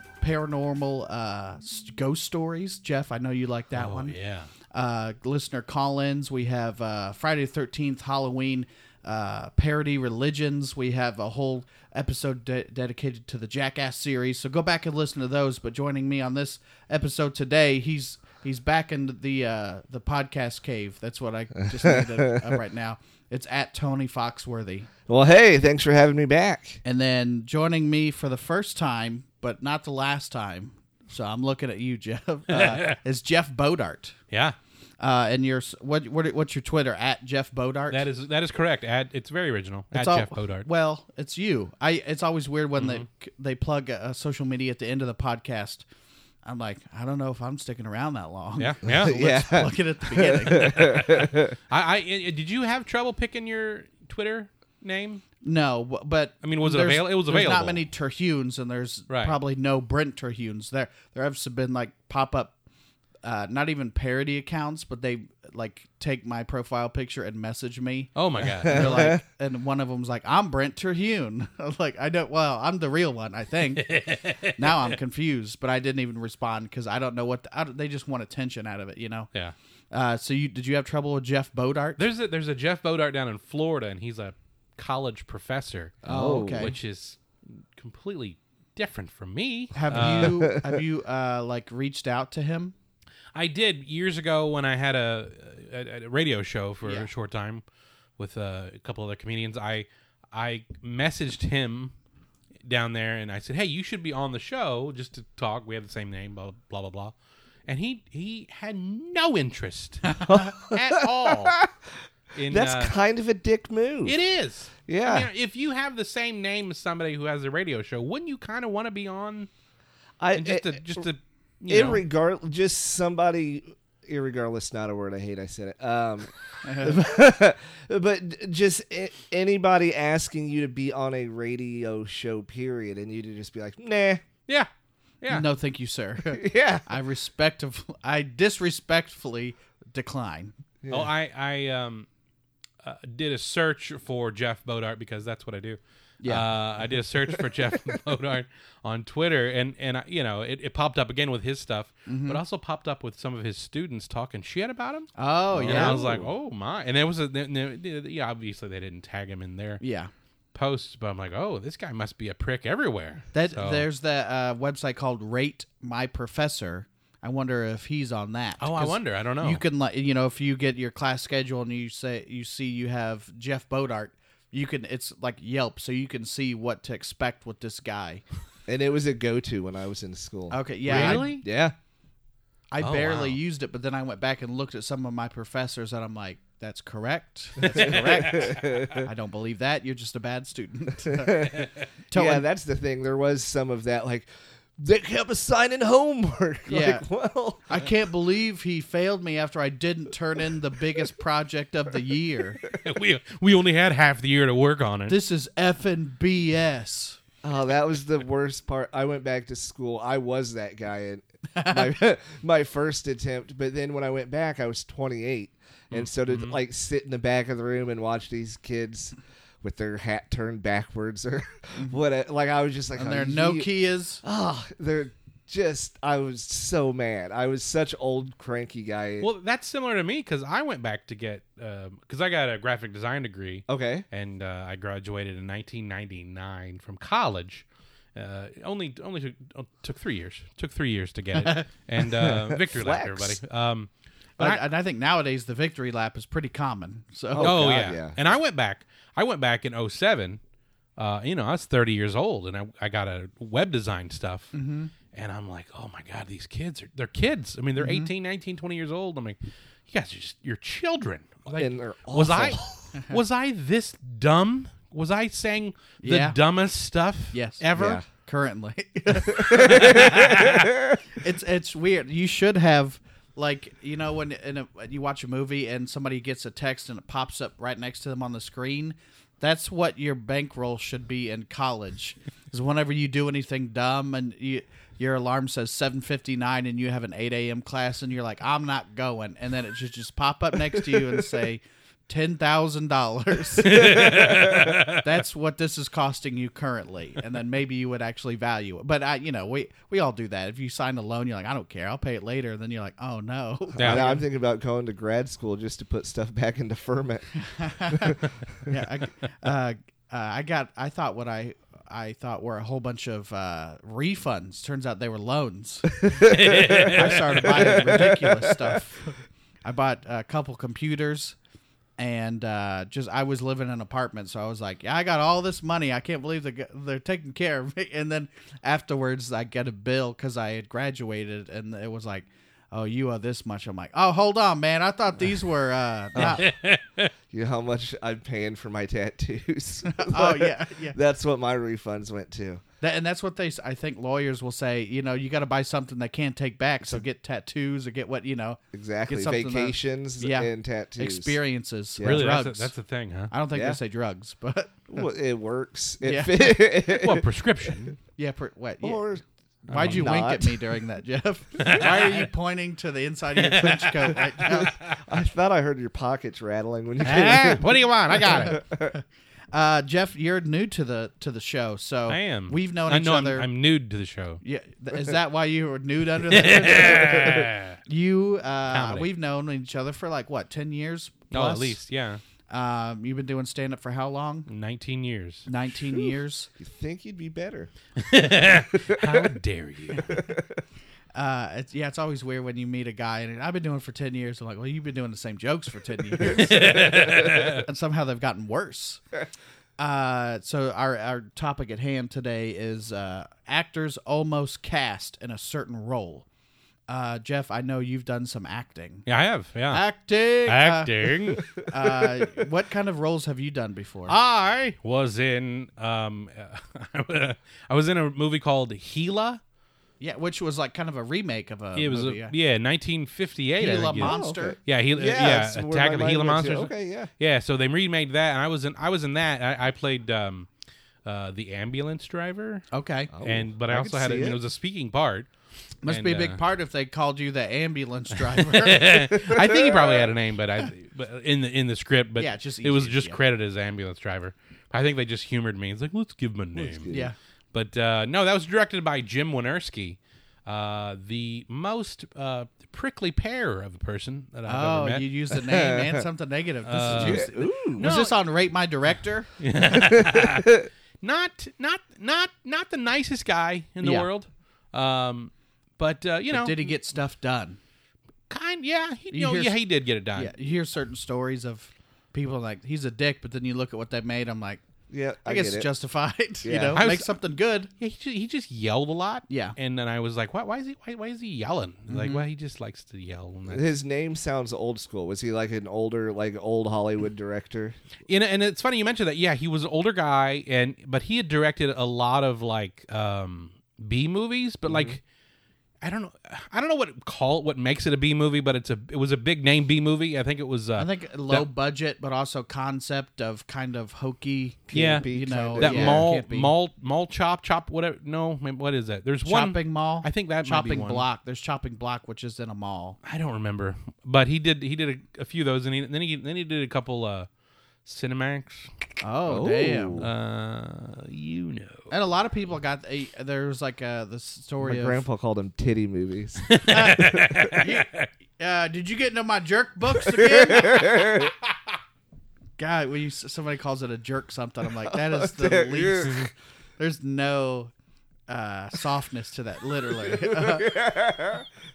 paranormal uh, s- ghost stories. Jeff, I know you like that one. Yeah. uh, listener Collins. We have uh, Friday the Thirteenth, Halloween uh, parody religions. We have a whole episode de- dedicated to the Jackass series. So go back and listen to those. But joining me on this episode today, he's he's back in the uh, the podcast cave. That's what I just need to, uh, right now. It's at Tony Foxworthy. Well, hey, thanks for having me back. And then joining me for the first time, but not the last time. So I'm looking at you, Jeff. Uh, is Jeff Bodart. Yeah. Uh, and your what, what what's your Twitter at Jeff Bodart? That is that is correct. At it's very original. It's At all- Jeff Bodart. Mm-hmm. Well, it's you. I. It's always weird when they they plug uh, social media at the end of the podcast. I'm like, I don't know if I'm sticking around that long. Yeah. Yeah. Yeah. Let's plug it at the beginning. I, I, I did you have trouble picking your Twitter name? no, w- but I mean, was it there's- avail- it was There's not available. many Terhunes, and there's Right. probably no Brent Terhunes. There, there have been like pop up. Uh, not even parody accounts, but they like take my profile picture and message me. Oh my god. They're like, and one of them's like, "I'm Brent Terhune." I was like, "I don't. Well, I'm the real one, I think." now I'm confused, but I didn't even respond because I don't know what the, I don't- they just want attention out of it, you know. yeah. Uh, so you did you have trouble with Jeff Bodart? There's a there's a Jeff Bodart down in Florida, and he's a college professor. Oh, okay. Which is completely different from me. have Uh, you have you uh, like reached out to him? I did years ago when I had a a, a radio show for Yeah. a short time with uh, a couple other comedians. I I messaged him down there and I said, "Hey, you should be on the show just to talk. We have the same name, blah blah blah." blah. And he he had no interest at all. In, That's uh, kind of a dick move. it is. Yeah. I mean, if you have the same name as somebody who has a radio show, wouldn't you kind of want to be on I, and just to it, just to you know, irregard, just somebody, irregardless, not a word. I hate I said it. Um, but just a- anybody asking you to be on a radio show, period, and you to just be like, nah, yeah yeah No, thank you, sir. yeah, I respect I disrespectfully decline. Oh, I I um uh, did a search for Jeff Bodart because that's what I do. Yeah. uh, I did a search for Jeff Bodart on Twitter, and and I, you know it, it popped up again with his stuff, Mm-hmm. but also popped up with some of his students talking shit about him. Oh And I yeah, was like, oh my! And there was a there- there- yeah, obviously they didn't tag him in their yeah. posts, but I'm like, oh, this guy must be a prick everywhere. That So- there's that uh, website called Rate My Professor. I wonder if he's on that. Oh, I 'cause wonder. I don't know. You can like you know if you get your class schedule and you say you see you have Jeff Bodart, you can it's like Yelp, so you can see what to expect with this guy. and it was a go-to when I was in school. Okay, yeah, I- really? Yeah, I, Oh, barely wow. used it, but then I went back and looked at some of my professors, and I'm like, that's correct. That's correct. I don't believe that. You're just a bad student. Tell- yeah, that's the thing. There was some of that, like they kept assigning homework. Yeah. like, well. I can't believe he failed me after I didn't turn in the biggest project of the year. we we only had half the year to work on it. This is effing BS. Oh, that was the worst part. I went back to school. I was that guy in my my first attempt, but then when I went back, I was 28, and so Mm-hmm. to like sit in the back of the room and watch these kids with their hat turned backwards or what, like I was just like, Mm-hmm. And oh, there are no ye- kias. Oh, they're just. I was so mad. I was such old cranky guy. Well, that's similar to me because I went back to get because I got a graphic design degree okay. and uh, I graduated in 1999 from college. Uh, only only took, oh, took three years. Took three years to get it, and uh, victory lap, everybody. Flex. Um, But I- and I think nowadays the victory lap is pretty common. So oh God, yeah. yeah. and I went back. I went back in 07. Uh, you know, I was 30 years old, and I, I got a web design stuff, Mm-hmm. and I'm like, oh my god, these kids are they're kids. I mean, they're Mm-hmm. 18, 19, 20 years old. I'm like, you guys are just you're children. Like, And they're was I was I this dumb? Was I saying the Yeah. dumbest stuff yes, ever? Yeah. currently, it's it's weird. You should have like you know when in a, you watch a movie and somebody gets a text and it pops up right next to them on the screen. That's what your bankroll should be in college. Is whenever you do anything dumb and you. Your alarm says 7:59, and you have an 8 a.m. class, and you're like, "I'm not going," and then it should just pop up next to you and say, ten thousand dollars. That's what this is costing you currently, and then maybe you would actually value it. But I, you know, we we all do that. If you sign a loan, you're like, I don't care, I'll pay it later. And then you're like, oh no, I know, Yeah. I'm thinking about going to grad school just to put stuff back into ferment. yeah. I, uh, uh, I got. I thought what I I thought were a whole bunch of uh, refunds. Turns out they were loans. I started buying ridiculous stuff. I bought a couple computers, and uh, just I was living in an apartment, so I was like, "Yeah, I got all this money. I can't believe they're, they're taking care of me." And then afterwards, I get a bill because I had graduated, and it was like. Oh, you owe this much. I'm like, oh, hold on, man. I thought these were uh, not. You know how much I'm paying for my tattoos? oh yeah, yeah. That's what my refunds went to. That, and that's what they, s- I think lawyers will say, you know, you got to buy something they can't take back. So get tattoos or get what, you know, Exactly. Get something that- Vacations Yeah. and tattoos. experiences. Yeah. Really, drugs. that's a, that's a thing, huh? I don't think Yeah. they say drugs, but Well, it works. It Yeah. fit. Well, prescription. yeah, per, what? yeah. or Why'd you wink not. at me during that, Jeff? Why are you pointing to the inside of your trench coat right now? I thought I heard your pockets rattling when you Ah, what do you want? I got it. Uh, Jeff, you're new to the to the show, so I am. We've known I each know I'm- other. I'm, nude to the show. yeah, th- is that why you were nude under that? Yeah. you, uh, Comedy. we've known each other for like what, ten years? Oh, at plus? least yeah, Um, you've been doing stand up for how long? nineteen years. 19 years. You think you'd be better? How dare you? Uh, it's, yeah, it's always weird when you meet a guy and I've been doing it for 10 years. I'm like, well, you've been doing the same jokes for 10 years. and somehow they've gotten worse. Uh, so our, our topic at hand today is uh, actors almost cast in a certain role. Uh, Jeff, I know you've done some acting. Yeah, I have. Yeah, Acting. acting. Uh, uh, what kind of roles have you done before? Uh, I was in um, I was in a movie called Gila. yeah, which was like kind of a remake of a It was movie. a, yeah. yeah, nineteen fifty eight. Gila Yeah, Monster. okay. yeah, Gila, yeah, that's Uh, where Attack my of the mind Gila went to. Monsters. Okay, yeah. Yeah, so they remade that, and I was in I was in that. I, I played um, uh, the ambulance driver, Okay. and but I, I also could had a, see it. it. was a speaking part. Must And, be a uh, big part if they called you the ambulance driver. I think he probably had a name, but I but in the in the script, but Yeah, it's just it was easy, just yeah. credited as ambulance driver. I think they just humored me. It's like let's give him a name. yeah. But uh, no, that was directed by Jim Winerski, uh, the most uh, prickly pear of a person that I've Oh, ever met. you used the name and something negative. This Uh, is juicy. Was No, this on Rate My Director? not not not not the nicest guy in the Yeah. world. Um, but uh, you know, Did he get stuff done? kind yeah, he, you know, hear yeah, s- he did get it done. Yeah. You hear certain stories of people like he's a dick, but then you look at what they made. I'm like, Yeah, I, I, guess get it's it. justified. You Yeah. know, I was- make something good. Yeah, he just, he just yelled a lot. Yeah. Mm-hmm. and then I was like, why, why is he why, why is he yelling? Like, well, he just likes to yell. And that- His name sounds old school. Was he like an older, like old Hollywood director? and, and it's funny you mentioned that. Yeah, he was an older guy, and but he had directed a lot of like um, B movies, but Mm-hmm. like. I don't know. I don't know what call what makes it a B movie, but it's a it was a big name B movie. I think it was. Uh, I think low budget, but also concept of kind of hokey. Yeah. You Campy know, kinda, that oh, yeah, mall campy. mall mall chop chop whatever no man, what is that there's one Chopping mall. I think that might be chopping one. block. There's chopping block, which is in a mall. i don't remember but he did he did a, a few of those and he, then he then he did a couple uh cinemax Oh, damn! uh you know And a lot of people got a, there was like uh the story My of grandpa called him titty movies. uh, did you get into my jerk books again? God, when you, somebody calls it a jerk something, I'm like, that is the least. There's no uh, softness to that, literally.